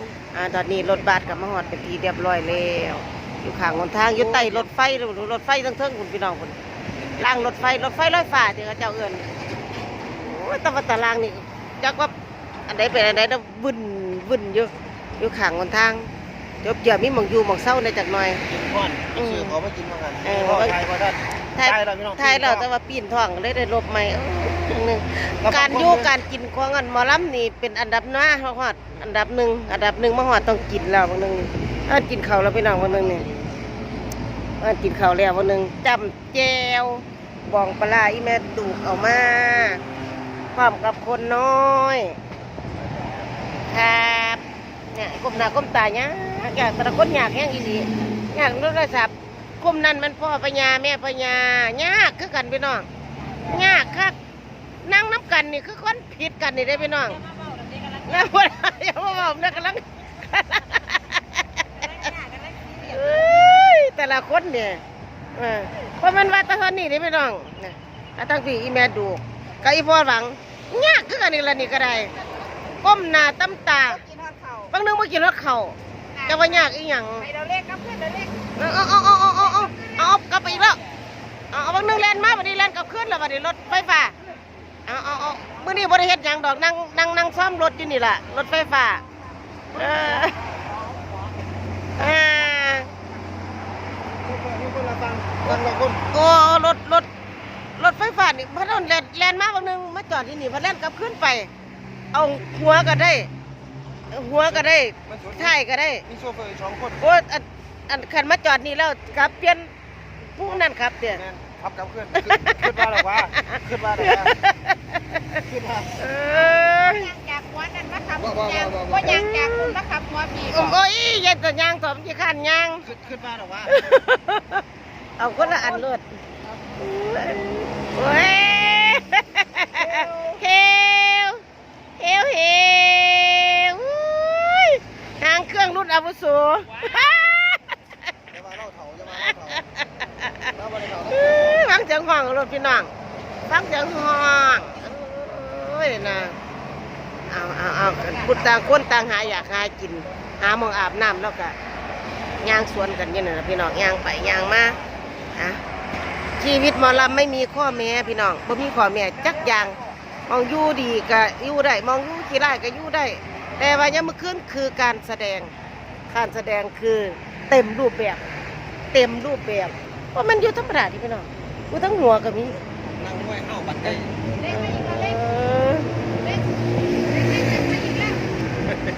อ่าตอนนี้รถบัสกับมาหอดเป็นทีเรียบร้อยแล้ว อยู่ข้างหนทางอยู่ใต้รถไฟหรือรถไฟทั้งเทิงคุณพี่น้องคุณล่างรถไฟรถไฟลอยฟ้าที่เขาเจ้าเอิ้นโอ้ยแตะวันตะลางนี่จักว่าอันใดเป็นอันใดนะวุ่นวุ่นอยู่อยู่ข้างหนทางเดี๋ยวเดี๋ยวมีหมองอยู่หมองเศร้าในจักหน่อย กินก่อนไปซื้อเขามากินมากันเออพ่อไทยก็ได้ไทยไทยเราพี่น้องไทยเราแต่ว่าปีนท้องเลยได้ลบใหม่เออ หนึ่งการอยู่การกินของอันหมอลำนี่เป็นอันดับหน้าฮอดอันดับหนึ่งอันดับหนึ่งมาฮอดต้องกินแล้ววันหนึ่งอันกินข้าวแล้วพี่น้องวันหนึ่งนี่อันกินข้าวแล้ววันหนึ่งจำแจวบองปลาร้าอีแม่ดูกเอามาพร้อมกับคนน้อยครับเนี่ยก้มหน้าก้มตาเนี่ยากอยากแต่ละคนอยากแห้งอีหลีอยากโทรศัพท์ก้มนั่นมันพ่อปัญญาแม่ปัญญายากคือกันพี่น้องยากครับ นั่งน้ำกันนี่คือคนผิดกันนี่ได้พี่น้องนั่งบ่ได้อย่ามาบอกนะกำลังเอ้ยแต่ละคนเนี่ยเออเพราะมันว่าตะเฮินนี่ได้พี่น้องนะแล้วทั้งพี่อีแม่ดูกับอีพ่อหวังยากคือกันนี่ละนี่ก็ได้ก้มหน้าตั้มตากิอบางนึงบ่กินรถเข่าจะว่ายากอีหยังเราเลขกับเพื่อนเราเลขเอาเอาเอาเอาเอาเอากลับไปอีแล้วเอาเอาบางนึงแล่นมาบัดนี้แล่นกับขึ้นแล้วบัดนี้รถไฟฟ้า เอาเอาเอามื้อนี้บ่ได้เฮ็ดหยังดอกนั่งนั่งนั่งซ่อมรถอยู่นี่ล่ะ รถไฟฟ้า เอออ่าคนละคนโอ้รถรถรถไฟฟ้านี่พระนแล่นแล่นมาบางนึงมาจอดที่นี่พระแล่นกลับขึ้นไป เอาหัวก็ได้ หัวก็ได้ท้ายก็ได้ มีโซเฟอร์สองคนโอ้อันอันขันมาจอดนี่แล้วกลับเปลี่ยนผู้นั่นครับเดี๋ยวแม่นขับกลับเคลื่อนขึ้นมาหรอวะขึ้นมาหรอวะขึ้นมา เออยางจากหัวนั่นมาขับยางก็ยางจากคุณมาขับหัวปีโอ้ยเย็นแต่ยางสมจีขันยางขึ้นขึ้นมาหรอวะเอาคนละอันรถโอ้ยเฮวเฮวเฮวอุ้ยทางเครื่องรุ่นอาวุโสจะมาเล่าเถาจะมาเล่าเถาเล่ามาในเถาอื้อฟังเสียงห้องรถพี่น้องฟังเสียงห้องโอ้ ยนะเอาเอาเอาพุทต่างคนต่างหาอยากหากิน หามองอาบน้ำแล้วก็ย่างสวนกันยังนี่นะพี่น้องย่างไปย่างมาอะชีวิตมอลำไม่มีข้อแม้พี่น้องบ่มีข้อแม้จักอย่างมองอยู่ดีก็อยู่ได้มองอยู่ขี้ร้ก็อยู่ได้ แต่ว่ายังเมื่อคืนคือการแสดงการแสดงคือเต็มรูปแบบ เต็มรูปแบบเพราะมันอยู่ธรรมดาที่พี่น้องอยู่ทั้งหัวก็มีนั่งด้วยเข้าบันได เล็กไม่ยิงเรา เอ เล็ก อ เล็กเล็กเล็กไม่ยิงแล้ว